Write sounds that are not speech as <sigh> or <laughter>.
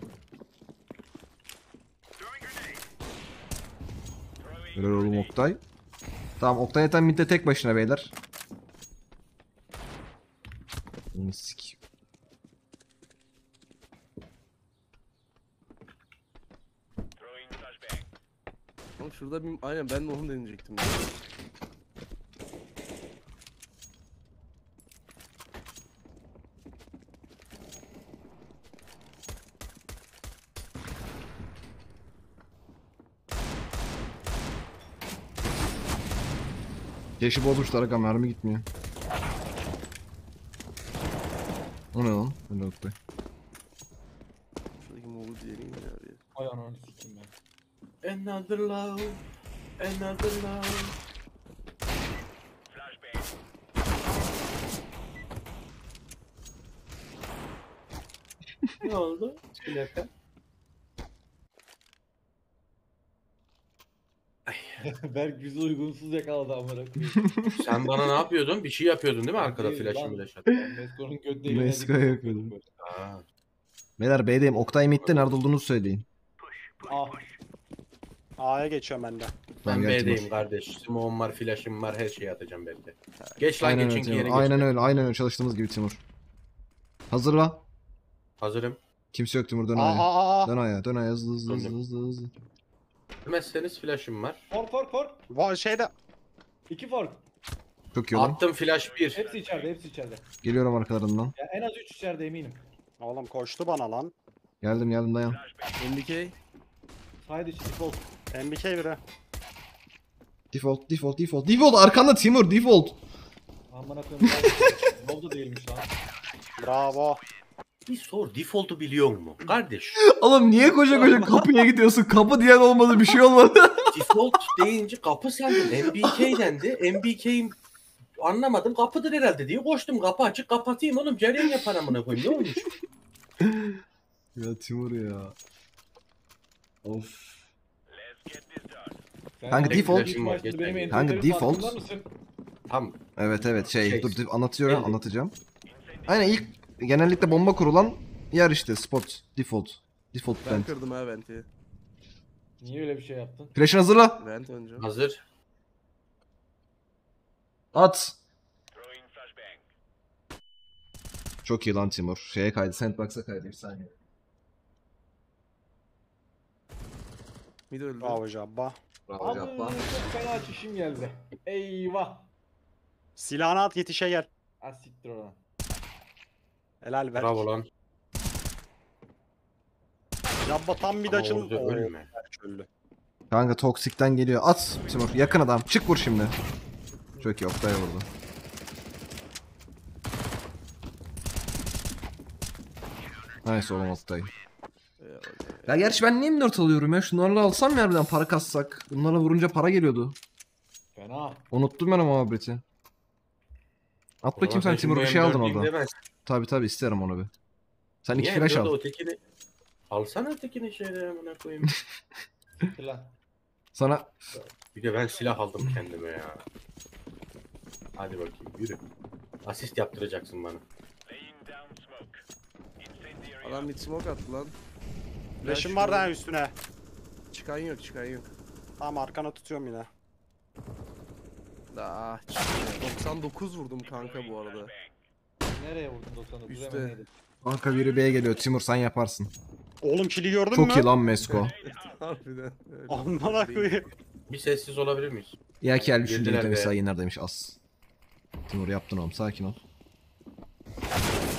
Helal oğlum Oktay. Tamam Oktay zaten midde tek başına beyler. Onu sik. Oğlum şurada bir... Aynen ben de onu deneyecektim. Yeşil bozmuşlar aga mermi gitmiyor. O ne lan? Helal Oktay. Şuradaki mobu diyelim ya bir. Ay ananı sikeyim ben. Another love. Another love. ne oldu? Bir <laughs> Berk bizi uygunsuz yakaladı amına koyayım. <laughs> Sen bana ne yapıyordun? Bir şey yapıyordun değil mi arkada Değil flash'ın lan. flash Mesko'nun göt deliğine Mesko dikkat yapıyordum. ettim. Ha. Beyler B'deyim. Oktay midde nerede olduğunu söyleyin. Ah. A'ya geçiyorum ben de. Ben gel B'deyim kardeş. Smoke'um var, flash'ım var, her şeyi atacağım B'de. Geç lan Aynen geçin öyle ki yere Timur. geç. Aynen öyle. Aynen öyle. Çalıştığımız gibi Timur. Hazırla. Hazırım. Kimse yok Timur dön Aa ayağa. aa aa. Dön ayağa. Dön ayağa. Hızlı hızlı hızlı Döndüm. hızlı hızlı. Demezseniz flash'ım var. Fork fork fork. Va şeyde İki fork. Çok iyi oğlum. Attım flash 1. Hepsi içeride hepsi içeride. Geliyorum arkalarından. Ya en az üç içeride eminim. oğlum koştu bana lan. Geldim geldim dayan. MBK. Side içi default. MBK biri. Default default default. Default arkanda Timur default. Amına koyayım. Ne oldu değilmiş lan. Bravo. Bir sor default'u biliyor mu? Kardeş. Oğlum niye koca koca kapıya gidiyorsun? Kapı diyen olmadı bir şey olmadı. <laughs> default deyince kapı sandım. MBK dendi. MBK'yi anlamadım. Kapıdır herhalde diye koştum. Kapı açık kapatayım oğlum. Cereyan yapar amına koyayım. Ne olmuş? ya Timur ya. Of. Kanka default- Kanka default-? Tam Evet evet şey, Şey, dur dur, anlatıyorum belli. anlatacağım. Aynen ilk genellikle bomba kurulan yer işte spot default. Default Ben vent. kırdım ha venti. Niye öyle bir şey yaptın? Flash'ını hazırla. Vent önce. hazır. At. Çok iyi lan Timur. Şeye kaydı. Sandbox'a kaydı bir saniye. Mid öldü. Bravo Jabba. Bravo Abi Cabba. çok fena çişim geldi. Eyvah. Silahını at yetişe gel. Asiktir oradan. Helal Berk. Bravo lan. Jabba tam mid Ama açın. orada Oo, ölme. Berk öldü. Kanka Toxic'ten geliyor. At Timur. Yakın adam. Çık vur şimdi. Çok iyi. Oktay vurdu. Nice oğlum Oktay. Ya gerçi ben niye M4 alıyorum ya? Şunlarla alsam ya harbiden para kassak. Bunlarla vurunca para geliyordu. Fena. Unuttum ben o muhabbeti. At bakayım sen Timur bir şey aldın M4'lüyüm orada. Tabi tabi isterim onu bir. Sen iki flash M4'ü al. Ötekini... Alsana ötekini şeyde amına koyayım. <laughs> Lan. Sana Bir de ben silah aldım kendime ya. Hadi bakayım yürü. Asist yaptıracaksın bana. Adam mid smoke attı lan. Flash'ım var da üstüne. Çıkan yok çıkan yok. Tamam arkana tutuyorum yine. Aa, 99 vurdum kanka bu arada. Nereye vurdun 99? Üste. Hemen neydi? Kanka biri B'ye geliyor. Timur sen yaparsın. Oğlum kili gördün Çok mü? iyi lan Mesko. <laughs> Harbiden. öyle. Amına koyayım. Bir sessiz olabilir miyiz? Ya ki el Girdiler düşünce demiş be. sayınlar demiş az. Timur yaptın oğlum sakin ol.